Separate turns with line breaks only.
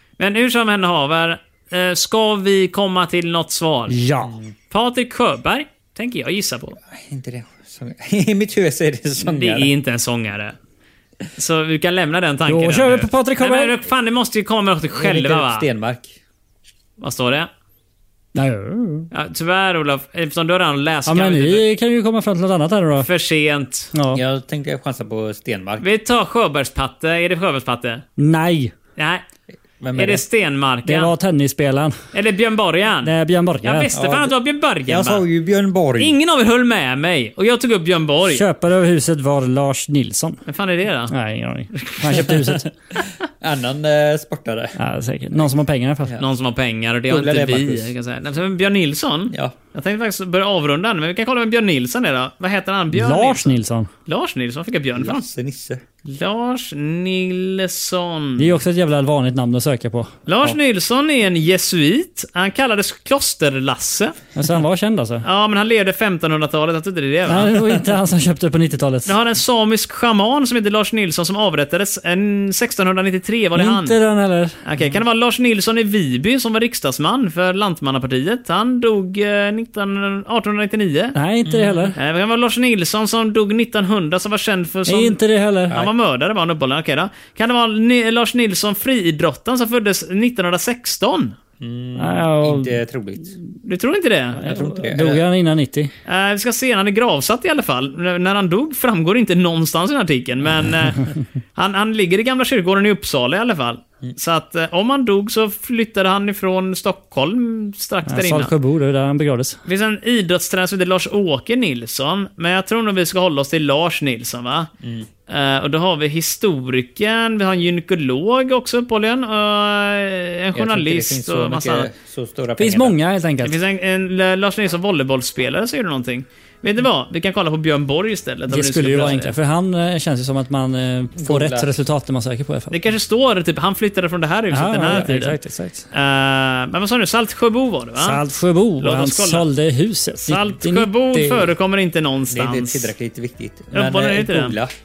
Men hur som än haver, eh, ska vi komma till något svar?
Ja.
Mm. Patrik Sjöberg tänker jag gissa på.
Inte det. Sång... I mitt huvud så är det
Det är
sångare.
inte en sångare. Så vi kan lämna den tanken.
Då
där
kör vi
nu.
på Patrik
Nej,
Sjöberg.
men Fan, det måste ju komma med något själva va?
Stenmark.
Vad står det?
Nej.
Ja, tyvärr Olof, eftersom du har redan läst
Ja,
kan
men
vi inte-
vi kan ju komma fram till något annat här då.
För sent.
Ja.
Jag tänkte jag chansar på Stenmark.
Vi tar Sjöbergspatte. Är det Sjöbergspatte?
Nej,
Nej.
Vem
Är det
det
Stenmarken?
var tennisspelaren.
Eller Björn Borgen?
Nej, Björn
Jag
Borgen.
visste fan att det var Björn Borgen
Jag
va?
sa ju Björn Borg.
Ingen av er höll med mig och jag tog upp Björn Borg.
Köpare av huset var Lars Nilsson.
Vem fan är det då?
Nej, ingen aning. Han köpte huset.
Annan eh, sportare.
Ja, säkert. Någon som har pengar i alla fall.
Någon som har pengar och det har
Googla
inte
det,
vi.
Marcus.
Jag kan säga. Nej, men Björn Nilsson?
Ja.
Jag tänkte faktiskt börja avrunda nu, men vi kan kolla vem Björn Nilsson är då. Vad heter han? Björn
Lars
Nilsson?
Nilsson.
Lars Nilsson? Vad fick jag Björn från?
Lasse Nisse.
Lars Nilsson.
Det är ju också ett jävla vanligt namn att söka på.
Lars Nilsson är en jesuit. Han kallades Klosterlasse.
Men så han var känd alltså.
Ja, men han levde 1500-talet. Jag tror inte det är det va?
Nej, det var inte han som köpte på 90-talet.
Vi har en samisk schaman som heter Lars Nilsson som avrättades en 1693. Var det han?
Inte den heller.
Okej, kan det vara Lars Nilsson i Viby som var riksdagsman för Lantmannapartiet? Han dog eh, 19, 1899.
Nej, inte det heller.
Eh, Det kan vara Lars Nilsson som dog 1900 som var känd för... Som...
Nej, inte det
Han
heller.
var mördare var han uppehållande. Okej då. Kan det vara Ni- Lars Nilsson friidrottaren som föddes 1916?
Nej, och
Inte troligt.
Du tror inte det?
Jag tror inte det.
dog
Eller-
han innan 90?
Eh, vi ska se, han är gravsatt i alla fall. N- När han dog framgår inte någonstans i den artikeln, men eh, han, han ligger i gamla kyrkogården i Uppsala i alla fall.
Mm.
Så att eh, om han dog så flyttade han ifrån Stockholm strax där innan.
Salsjöbo, det var där han begravdes.
Det finns en idrottstränare som heter Lars-Åke Nilsson, men jag tror nog vi ska hålla oss till Lars Nilsson va?
Mm.
Eh, och då har vi historikern, vi har en gynekolog också uppenbarligen, uh, en
Jag tror inte det
journalist
finns
och
så,
massa annat.
mycket, så stora
Det finns
pengar där.
många helt
Det
enkelt.
finns en, en L- Lars Nilsson volleybollspelare som gjorde någonting. Vet ni vad? Vi kan kolla på Björn Borg istället. om
Mm. Det
vi nu ska
skulle ju vara
prata-
enklare, för han eh, känns ju som att man eh, får
Googla.
rätt resultat när man söker på i alla fall.
Det kanske står typ, han flyttade från det här huset den här tiden.
Ah, exakt, exakt.
Eh, men vad sa du? Saltsjöbo var det va?
Saltsjöbo,
Låt oss
han
kolla.
sålde huset.
Saltsjöbo
90.
förekommer inte
Det är inte
någonstans.
tillräckligt viktigt.
Uppehåller
eh,
inte den.
googla.